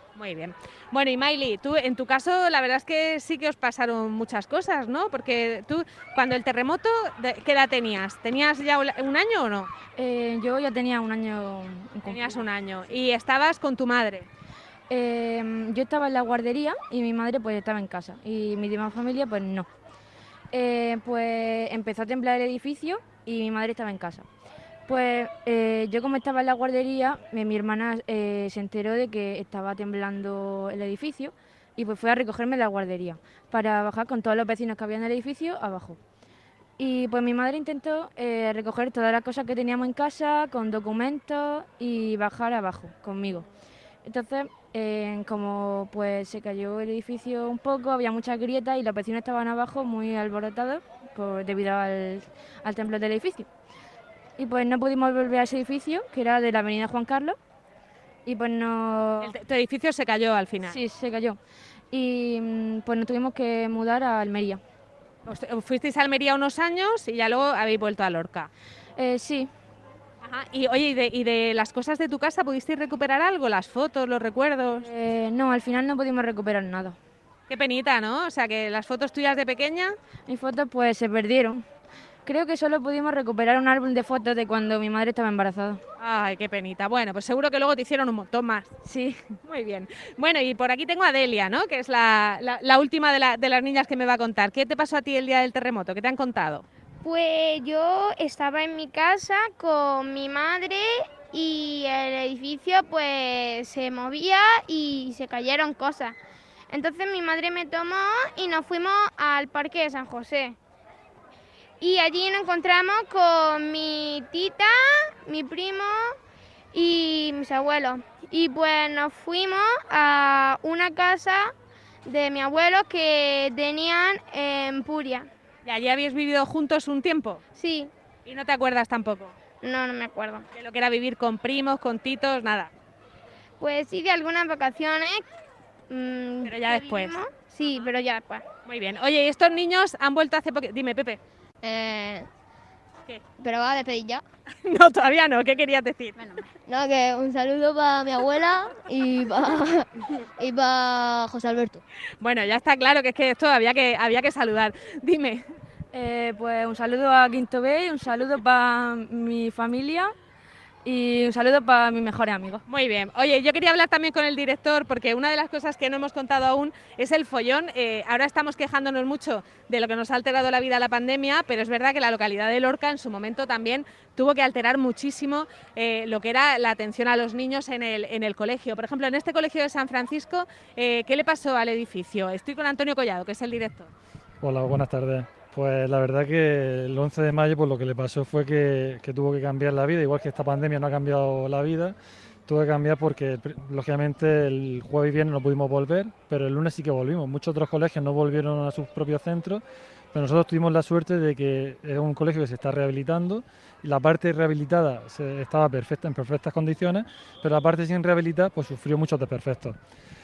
Muy bien. Bueno, y Miley, tú en tu caso la verdad es que sí que os pasaron muchas cosas, ¿no? Porque tú cuando el terremoto, ¿de- ¿qué edad tenías? ¿Tenías ya un un año o no? Eh, yo ya tenía un año. y Tenías cumplido. un año y estabas con tu madre. Eh, yo estaba en la guardería y mi madre pues estaba en casa y mi demás familia pues no. Eh, pues empezó a temblar el edificio y mi madre estaba en casa. Pues eh, yo como estaba en la guardería, mi, mi hermana eh, se enteró de que estaba temblando el edificio y pues fue a recogerme de la guardería para bajar con todos los vecinos que había en el edificio abajo. Y pues mi madre intentó eh, recoger todas las cosas que teníamos en casa con documentos y bajar abajo conmigo. Entonces, eh, como pues se cayó el edificio un poco, había muchas grietas y los vecinos estaban abajo muy alborotados por, debido al, al temblor del edificio. Y pues no pudimos volver a ese edificio, que era de la avenida Juan Carlos, y pues no... El te- tu edificio se cayó al final. Sí, se cayó. Y mm, pues nos tuvimos que mudar a Almería. Os- fuisteis a Almería unos años y ya luego habéis vuelto a Lorca. Eh, sí, Ajá. Y oye, ¿y de, y de las cosas de tu casa pudisteis recuperar algo? ¿Las fotos, los recuerdos? eh, no, al final no pudimos recuperar nada. Qué penita, ¿no? O sea, que las fotos tuyas de pequeña, Mis fotos pues se perdieron. Creo que solo pudimos recuperar un álbum de fotos de cuando mi madre estaba embarazada. ay, qué penita. Bueno, pues seguro que luego te hicieron un montón más. Sí. Muy bien. Bueno, y por aquí tengo a Delia, ¿no? Que es la, la- la última de, la- de las niñas que me va a contar. ¿Qué te pasó a ti el día del terremoto? ¿Qué te han contado? Pues yo estaba en mi casa con mi madre y el edificio pues se movía y se cayeron cosas. Entonces mi madre me tomó y nos fuimos al parque de San José. Y allí nos encontramos con mi tita, mi primo y mis abuelos. Y pues nos fuimos a una casa de mi abuelo que tenían en Puria. ¿Y allí habéis vivido juntos un tiempo? Sí, Y no te acuerdas tampoco no, no me acuerdo. de lo que era vivir con primos, con titos, nada. Pues sí, de algunas vacaciones. mm, Pero ya que después. vivimos. Sí, pero ya después. Muy bien. Oye, ¿y estos niños han vuelto hace poco? Dime, Pepe. Eh, ¿Qué? ¿Pero va a despedir ya? No, todavía no. ¿Qué querías decir? No, que un saludo para mi abuela y para y pa José Alberto. Bueno, ya está claro que es que esto había que, había que saludar. Dime. Eh, pues un saludo a Quinto B, un saludo para mi familia y un saludo para mis mejores amigos. Muy bien. Oye, yo quería hablar también con el director porque una de las cosas que no hemos contado aún es el follón. Eh, ahora estamos quejándonos mucho de lo que nos ha alterado la vida la pandemia, pero es verdad que la localidad de Lorca en su momento también tuvo que alterar muchísimo eh, lo que era la atención a los niños en el, en el colegio. Por ejemplo, en este colegio de San Francisco, eh, ¿qué le pasó al edificio? Estoy con Antonio Collado, que es el director. Hola, buenas tardes. Pues la verdad que el 11 de mayo pues lo que le pasó fue que, que tuvo que cambiar la vida, igual que esta pandemia no ha cambiado la vida, tuvo que cambiar porque pr- lógicamente el jueves y viernes no pudimos volver, pero el lunes sí que volvimos. Muchos otros colegios no volvieron a sus propios centros, pero nosotros tuvimos la suerte de que es un colegio que se está rehabilitando y la parte rehabilitada se- estaba perfecta, en perfectas condiciones, pero la parte sin rehabilitar pues sufrió muchos desperfectos.